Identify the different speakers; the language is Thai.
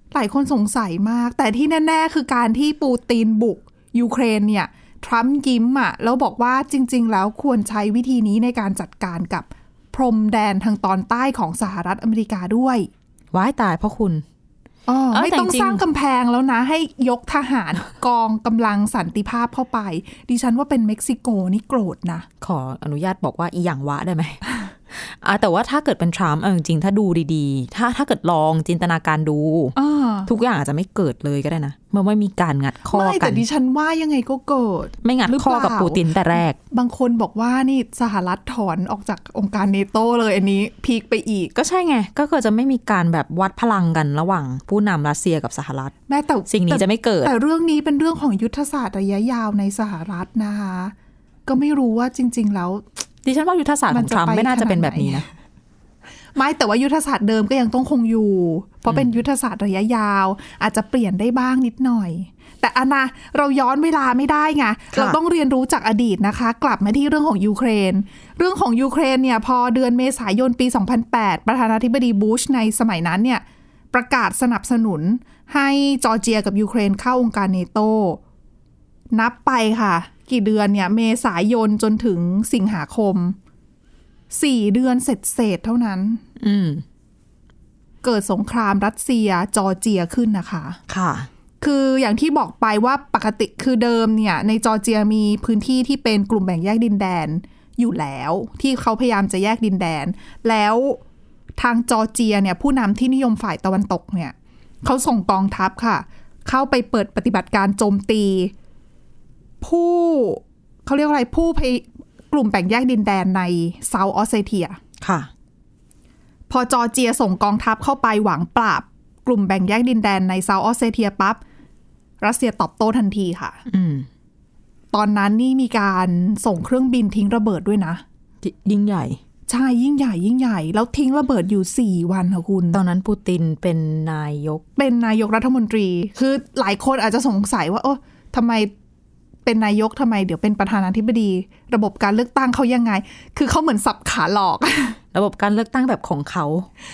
Speaker 1: หลายคนสงสัยมาก แต่ที่แน่ ๆ คือการที่ปูตินบุกยูเครนเนี่ยทรัมป์ยิ้มอะ่ะแล้วบอกว่าจริง ๆ แล้วควรใช้วิธีนี้ในการจัดการกับพรมแดนทางตอนใต้ของสหรัฐอเมริกาด้วย
Speaker 2: ว้ายตายเพราะคุณ
Speaker 1: ออ
Speaker 2: เอ้ย
Speaker 1: ไม่ต้อง
Speaker 2: แต่จริง
Speaker 1: สร้างกำแพงแล้วนะ ให้ยกทหาร กองกำลังสันติภาพเข้าไป ดิฉันว่าเป็นเม็กซิโกนี่โกรธนะ
Speaker 2: ขออนุญาตบอกว่าอีหยังวะได้ไหม อ่ะแต่ว่าถ้าเกิดเป็นทรัมป์เอาจริงๆถ้าดูดีๆ ถ้าถ้าเกิดลองจินตนาการดู
Speaker 1: อ่า
Speaker 2: ทุกอย่างอาจจะไม่เกิดเลยก็ได้นะมันไม่มีการงัดข้อ
Speaker 1: ไม่
Speaker 2: กั
Speaker 1: แต่
Speaker 2: น
Speaker 1: ดิฉันว่ายังไงก็เกิด
Speaker 2: ไม่งัด
Speaker 1: หรือเป
Speaker 2: ข้อ
Speaker 1: ล่า
Speaker 2: กับปูตินแต่แรก
Speaker 1: บางคนบอกว่านี่สหรัฐถอนออกจากองค์การเนโตเลยอันนี้พีคไปอีก
Speaker 2: ก็ใช่ไง ก็เกิดจะไม่มีการแบบวัดพลังกันระหว่างผู้นำรัสเซียกับสหรัฐ
Speaker 1: แม้แต่
Speaker 2: สิ่งนี้จะไม่เกิด
Speaker 1: แต่เรื่องนี้เป็นเรื่องของยุทธศาสตร์ระยะยาวในสหรัฐนะคะ ก็ไม่รู้ว่าจริง ๆ แล้ว
Speaker 2: ดิฉันว่ายุทธศาสตร์ข
Speaker 1: มั
Speaker 2: อน ง
Speaker 1: จะ
Speaker 2: ทรัมป์ไม่น่าจะเป็นแบบนี้นะ
Speaker 1: ไม่แต่ว่ายุทธศาสตร์เดิมก็ยังต้องคงอยู่ เพราะเป็นยุทธศาสตร์ระยะยาว อาจจะเปลี่ยนได้บ้างนิดหน่อย แต่อันนะเราย้อนเวลาไม่ได้ไง
Speaker 2: ค่ะ
Speaker 1: เราต้องเรียนรู้จากอดีตนะคะ กลับมาที่เรื่องของยูเครน เรื่องของยูเครนเนี่ยพอเดือนเมษายนปี 2008 ประธานาธิบดีบูชในสมัยนั้นเนี่ยประกาศสนับสนุนให้จอร์เจียกับยูเครนเข้าองค์การเนโต นับไปค่ะ กี่เดือนเนี่ยเมษายนจนถึงสิงหาคมสี่เดือนเสร็จเสร็จๆเท่านั้น
Speaker 2: อืม
Speaker 1: เกิดสงครามรัสเซียจอร์เจียขึ้นนะคะ
Speaker 2: ค่ะ
Speaker 1: คืออย่างที่บอกไปว่าปกติคือเดิมเนี่ย ในจอร์เจียมีพื้นที่ที่เป็นกลุ่มแบ่งแยกดินแดนอยู่แล้ว ที่เขาพยายามจะแยกดินแดน แล้วทางจอร์เจียเนี่ย ผู้นำที่นิยมฝ่ายตะวันตกเนี่ยเขาส่งกองทัพค่ะ เข้าไปเปิดปฏิบัติการโจมตี ผู้เขาเรียกว่าอะไรผู้พยกลุ่มแบ่งแยกดินแดนในเซาท์ออสเซเทีย
Speaker 2: ค่ะ
Speaker 1: พอจอร์เจียส่งกองทัพเข้าไปหวังปราบ กลุ่มแบ่งแยกดินแดนในเซาท์ออสเซเทียปั๊บ รัสเซียตอบโต้ทันทีค่ะ
Speaker 2: อืม
Speaker 1: ตอนนั้นนี่มีการส่งเครื่องบินทิ้งระเบิดด้วยนะ
Speaker 2: ยิยิ่งใหญ่
Speaker 1: ใช่ยิ่งใหญ่ยิ่งใหญ่ แล้วทิ้งระเบิดอยู่ 4 วันค่ะคุณ
Speaker 2: ตอนนั้นปูตินเป็นนายก
Speaker 1: เป็นนายกรัฐมนตรี คือหลายคนอาจจะสงสัยว่า โอ้ทำไมเป็นนายกทำไม เดี๋ยวเป็นประธานาธิบดี ระบบการเลือกตั้งเขายังไง คือเขาเหมือนสับขาหลอก
Speaker 2: ระบบการเลือกตั้งแบบของเขา